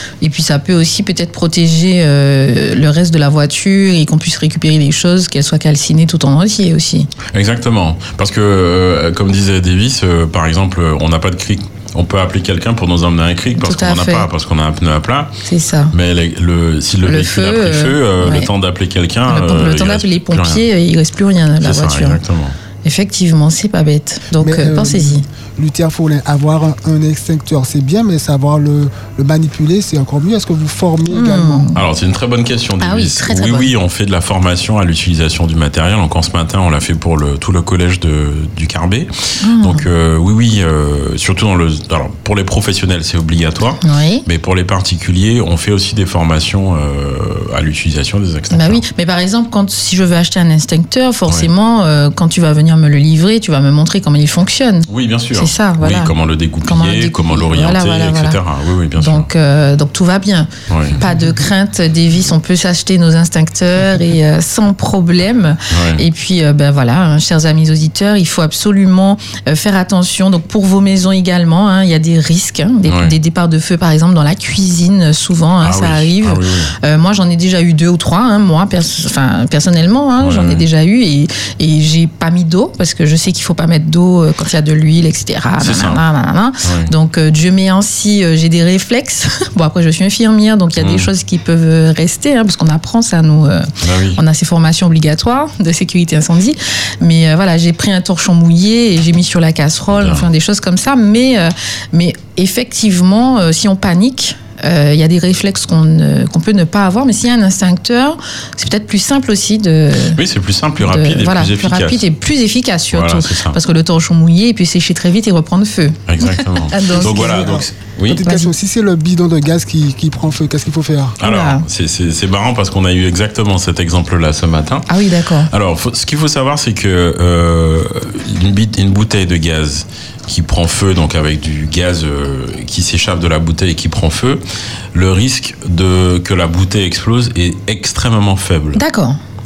et, puis ça peut aussi peut-être protéger euh, le reste de la voiture et qu'on puisse récupérer les choses, qu'elles soient calcinées tout en entier aussi. Exactement. Parce que, euh, comme disait Davis, euh, par exemple, euh, on n'a pas de cric. On peut appeler quelqu'un pour nous emmener un cric parce Tout à qu'on n'en a fait. pas, parce qu'on a un pneu à plat. C'est ça. Mais les- le, si le, Le véhicule feu, a pris euh, feu, euh, ouais. le temps d'appeler quelqu'un. Le, euh, le il temps reste d'appeler les plus rien. pompiers, euh, il reste plus rien à la C'est ça, voiture. exactement. Effectivement, c'est pas bête. Donc Mais, euh, euh, pensez-y. Luther Follin, avoir un, un extincteur, c'est bien, mais savoir le, le manipuler, c'est encore mieux. Est-ce que vous formez Hmm. également Alors, c'est une très bonne question, Ah Davis. oui, très, très oui, bonne. oui, on fait de la formation à l'utilisation du matériel. Encore ce matin, on l'a fait pour le, tout le collège de, du Carbet. Ah. Donc, euh, oui, oui, euh, surtout dans le. Alors, pour les professionnels, c'est obligatoire. Oui. Mais pour les particuliers, on fait aussi des formations euh, à l'utilisation des Bah extincteurs. oui, mais par exemple, quand si je veux acheter un instincteur, forcément, euh, quand tu vas venir me le livrer, tu vas me montrer comment il fonctionne. Oui, bien sûr. C'est ça, voilà. Oui, comment le découpiller, Comment comment, le découper, l'orienter, voilà, voilà, etc. Oui, oui, bien Donc, euh, donc tout va bien. sûr. Oui, Pas de crainte, Davis, on peut s'acheter nos instincteurs et euh, sans problème. oui. Et puis, euh, ben voilà, hein, chers amis auditeurs, il faut absolument euh, faire attention. Donc, pour vos maisons également, hein, il y a des risques, hein, des, Ouais. des départs de feu, par exemple, dans la cuisine, euh, souvent, hein, Ah ça oui, arrive. ah oui, oui. Euh, moi, j'en ai déjà eu deux ou trois. Hein, moi, perso- enfin, personnellement, hein, Ouais, j'en ai ouais. déjà eu et, et j'ai pas mis d'eau parce que je sais qu'il faut pas mettre d'eau euh, quand il y a de l'huile, etc. C'est ça. Nanana, nanana. Ouais. Donc, euh, Dieu merci, euh, j'ai des réflexes. bon, après, je suis infirmière, donc il y a des Mm. choses qui peuvent euh, rester hein, parce qu'on apprend ça, nous. euh, Bah oui. on a ces formations obligatoires de sécurité incendie. Mais euh, voilà, j'ai pris un torchon mouillé et j'ai mis sur la casserole, Bien. enfin des choses comme ça. Mais, euh, mais effectivement, euh, si on panique, euh, il y a des réflexes qu'on ne- qu'on peut ne pas avoir. Mais s'il y a un instincteur, c'est peut-être plus simple aussi de. Oui, c'est plus simple, plus de- rapide et voilà, plus efficace. rapide et plus efficace surtout. Voilà, c'est ça. parce que le torchon mouillé, il peut sécher très vite et reprendre feu. Exactement. Ah, donc, donc, voilà. excusez-moi. Donc, c'est- oui. Petite Vas-y. question, si c'est le bidon de gaz qui, qui prend feu, qu'est-ce qu'il faut faire Voilà. Alors, c'est- c'est c'est marrant parce qu'on a eu exactement cet exemple-là ce matin. Ah oui, d'accord. Alors, faut- ce qu'il faut savoir, c'est que euh, une, bit- une bouteille de gaz qui prend feu, donc avec du gaz euh, qui s'échappe de la bouteille et qui prend feu, le risque de que la bouteille explose est extrêmement faible. D'accord.